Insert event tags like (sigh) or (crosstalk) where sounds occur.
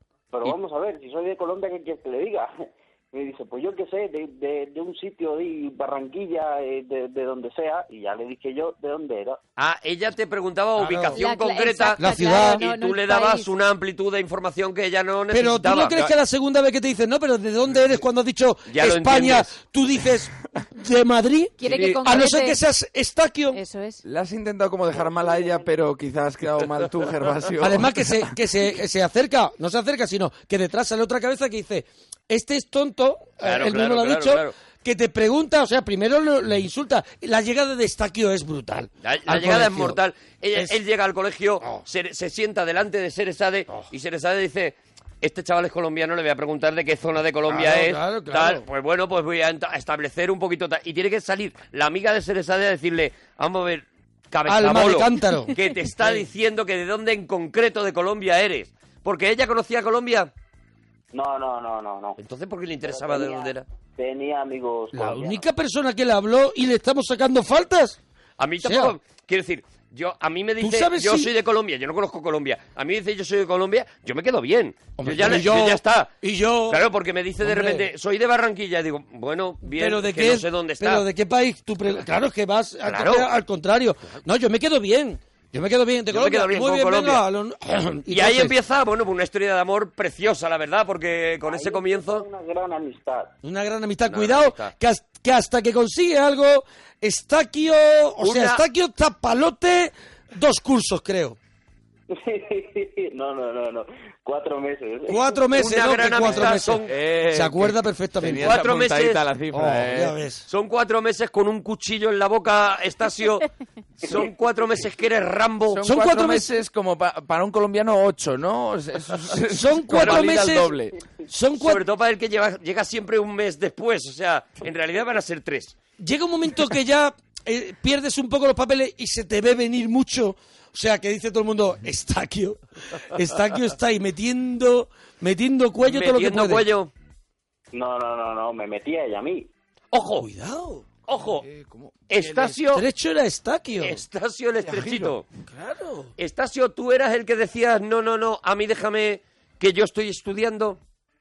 Pero vamos a ver, si soy de Colombia, ¿qué quieres que le diga? (laughs) Me dice, pues yo qué sé, de, de, de un sitio de Barranquilla, eh, de, de donde sea, y ya le dije yo de dónde era. Ah, ella te preguntaba Claro. ubicación La cla- concreta exacto, La ciudad. claro, no, y no tú el le dabas país. una amplitud de información que ella no Pero necesitaba. tú no crees que la segunda vez que te dicen, no, pero ¿de dónde eres? Cuando has dicho Ya lo España, entiendes. tú dices, ¿de Madrid? Quiere que A no ser concrete. que seas estaquio. Eso es. La has intentado como dejar mal a ella, pero quizás has quedado mal tú, Gervasio. Además que (laughs) se, que se, que se acerca, no se acerca, sino que detrás sale otra cabeza que dice, este es tonto, Claro, él mismo claro, lo ha claro, dicho, claro. que te pregunta, o sea, primero lo- le insulta. La llegada de Estaquio es brutal. La, la Al llegada es colegio. mortal. Ella- Es- Él llega al colegio, Oh. se, se sienta delante de Seresade y Seresade dice... Este chaval es colombiano, le voy a preguntar de qué zona de Colombia Claro, es. claro, claro. tal. Pues bueno, pues voy a enta- a establecer un poquito. tal. Y tiene que salir la amiga de Seresade a decirle: Vamos a ver, Alma de cabezabolo, cántaro. que te está diciendo que de dónde en concreto de Colombia eres. Porque ella conocía a Colombia. No, no, no, no, no. Entonces, ¿por qué le interesaba de Tenía- dónde era? Tenía amigos La colombianos. única persona que le habló y le estamos sacando faltas. A mí O sea, tampoco. Quiero decir, yo a mí me dice, sabes yo si- soy de Colombia, yo no conozco Colombia. A mí me dice, yo soy de Colombia, yo me quedo bien. Hombre, yo ya, pero le- yo- yo ya está. y yo- Claro, porque me dice de Hombre. repente, soy de Barranquilla. Digo, bueno, bien, pero de que qué, no sé dónde está. pero de qué país tú pre- claro es que vas a- Claro. al contrario no yo me quedo bien Yo me quedo bien de Yo me Colombia. quedo bien Muy con bien, Colombia. venga, lo- (clears throat) Y, entonces- ahí empieza, bueno, pues una historia de amor preciosa, la verdad, porque con ese comienzo... Una gran amistad. Una gran amistad. Una Cuidado, gran amistad. Que, has- que hasta que consigue algo, Estaquio. O sea, Una- Estaquio tapalote dos cursos, creo. (laughs) no, no, no, no. Cuatro meses. Cuatro meses, Una ¿no? gran Que cuatro amistad meses. son- Eh, Se acuerda que perfectamente. tenías Cuatro meses. apuntadita la cifra, Oh, eh. ya ves. Son cuatro meses con un cuchillo en la boca, (laughs) Estacio. Son cuatro meses que eres Rambo. Son, Son cuatro, cuatro meses como pa- para un colombiano ocho, ¿no? Es- es- es- Son cuatro valida el meses. doble. Son Sobre cuatro. todo para el que lleva- llega siempre un mes después. O sea, en realidad van a ser tres. Llega un momento que ya eh, pierdes un poco los papeles y se te ve venir mucho. O sea, que dice todo el mundo, Estaquio. Estaquio está ahí metiendo, metiendo cuello todo lo que Metiendo puede. cuello. No, no, no, no. Me metía ella a mí. Ojo, Cuidado. ojo. Eh, ¿cómo? Estacio, Trecho era Estaquio. Estacio el estrechito. Claro. Estacio, tú eras el que decías, no, no, no, a mí déjame que yo estoy estudiando.